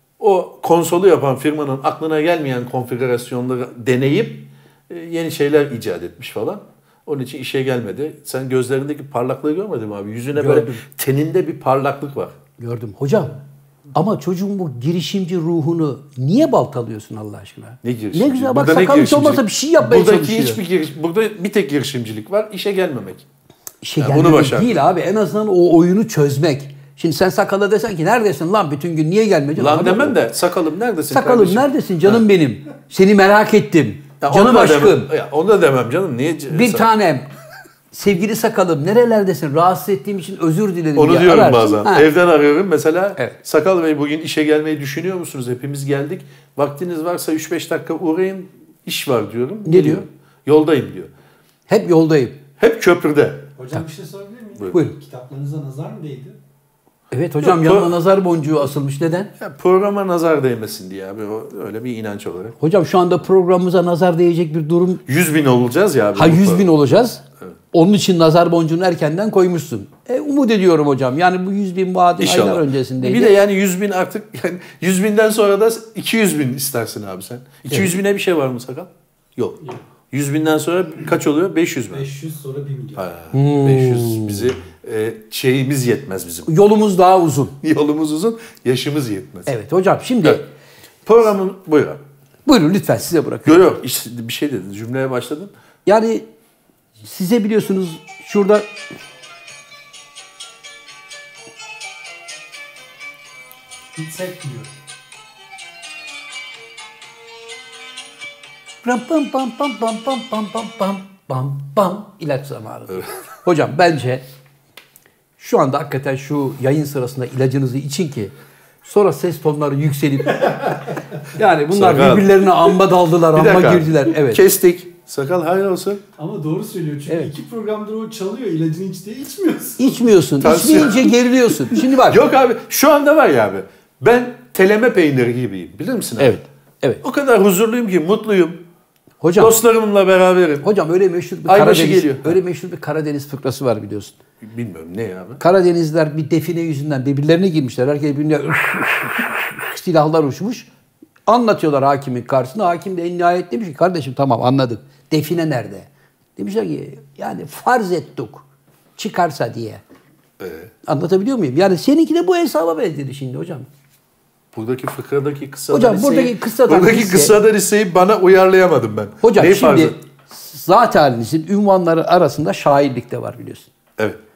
o konsolu yapan firmanın aklına gelmeyen konfigürasyonları deneyip e, yeni şeyler icat etmiş falan. Onun için işe gelmedi. Sen gözlerindeki parlaklığı görmedin mi abi? Yüzüne böyle Gördüm. teninde bir parlaklık var. Gördüm. Hocam ama çocuğun bu girişimci ruhunu niye baltalıyorsun Allah aşkına? Ne girişimcilik? Ne güzel bak Burada ne sakal hiç girişimcilik? olmasa bir şey yapmaya Buradaki çalışıyor. Hiçbir giriş, burada bir tek girişimcilik var. işe gelmemek. İşe Ya gelmemek bunu başardı. şey değil abi. En azından o oyunu çözmek. Şimdi sen sakala desen ki neredesin lan bütün gün niye gelmedin? Lan Adam, demem de sakalım neredesin Sakalım kardeşim? neredesin canım benim? Seni merak ettim. Ya onu canım da aşkım. demem- ya onu da demem canım. Niye? c- Bir sen- tanem. Sevgili sakalım nerelerdesin? Rahatsız ettiğim için özür dilerim. Onu diye diyorum ararsın. bazen. Ha. Evden arıyorum mesela. Evet. Sakal Bey bugün işe gelmeyi düşünüyor musunuz? Hepimiz geldik. Vaktiniz varsa 3-5 dakika uğrayın. İş var diyorum. Ne Geliyor. diyor? Yoldayım diyor. Hep yoldayım. Hep köprüde. Hocam bir şey sorabilir miyim? Buyurun. Buyurun. Kitaplarınıza nazar mı değdi? Evet hocam Yok, yanına bu- nazar boncuğu asılmış. Neden? Ya programa nazar değmesin diye abi. O, öyle bir inanç olarak. Hocam şu anda programımıza nazar değecek bir durum. 100 bin olacağız ya abi. Ha bu 100 bin program. olacağız. Onun için nazar boncuğunu erkenden koymuşsun. E, umut ediyorum hocam. Yani bu 100 bin vaadi aylar öncesindeydi. Bir de yani 100 bin artık yani 100 binden sonra da 200 bin istersin abi sen. 200 bine bir şey var mı sakal? Yok. 100 binden sonra kaç oluyor? 500 bin. 500 sonra 1 milyon. Ha, Hmm. 500 bizi e, şeyimiz yetmez bizim. Yolumuz daha uzun. Yolumuz uzun, yaşımız yetmez. Evet hocam şimdi Evet. Programın buyur. abi. buyurun lütfen size bırakıyorum. Yok yok işte bir şey dedin cümleye başladın. Yani size biliyorsunuz şurada Hiç sekmiyor. pam pam pam pam pam pam pam pam pam pam pam ilaç zamanı. Hocam bence şu anda hakikaten şu yayın sırasında ilacınızı için ki sonra ses tonları yükselip yani bunlar Sakal. birbirlerine amba daldılar, Bir amba dakika. Şey- girdiler. Evet. Kestik. Sakal hayır olsun. Ama doğru söylüyor çünkü Evet. iki programdır o çalıyor ilacını iç diye içmiyorsun. İçmiyorsun. Tansiyon. İçmeyince geriliyorsun. Şimdi bak. Yok abi şu anda var ya abi. Ben teleme peyniri gibiyim. Bilir misin abi? Evet. Evet. O kadar huzurluyum ki mutluyum. Hocam Dostlarımla beraberim. hocam öyle meşhur bir Aybaşı Karadeniz şey geliyor. öyle meşhur bir Karadeniz fıkrası var biliyorsun. Bilmiyorum ne ya abi. Karadenizler bir define yüzünden birbirlerine girmişler. Herkes birbirine silahlar uçmuş. Anlatıyorlar hakimin karşısında. Hakim de en nihayet demiş ki kardeşim tamam anladık. Define nerede? Demişler ki yani farz ettik çıkarsa diye. Ee, Anlatabiliyor muyum? Yani seninki de bu hesaba benzedi şimdi hocam. buradaki fıkradaki kısadan Hocam, liseyi- buradaki kısadan buradaki lise- kısadan liseyi bana uyarlayamadım ben. Hocam Neyi şimdi farzı? zat halinizin ünvanları arasında şairlik de var biliyorsun. Evet.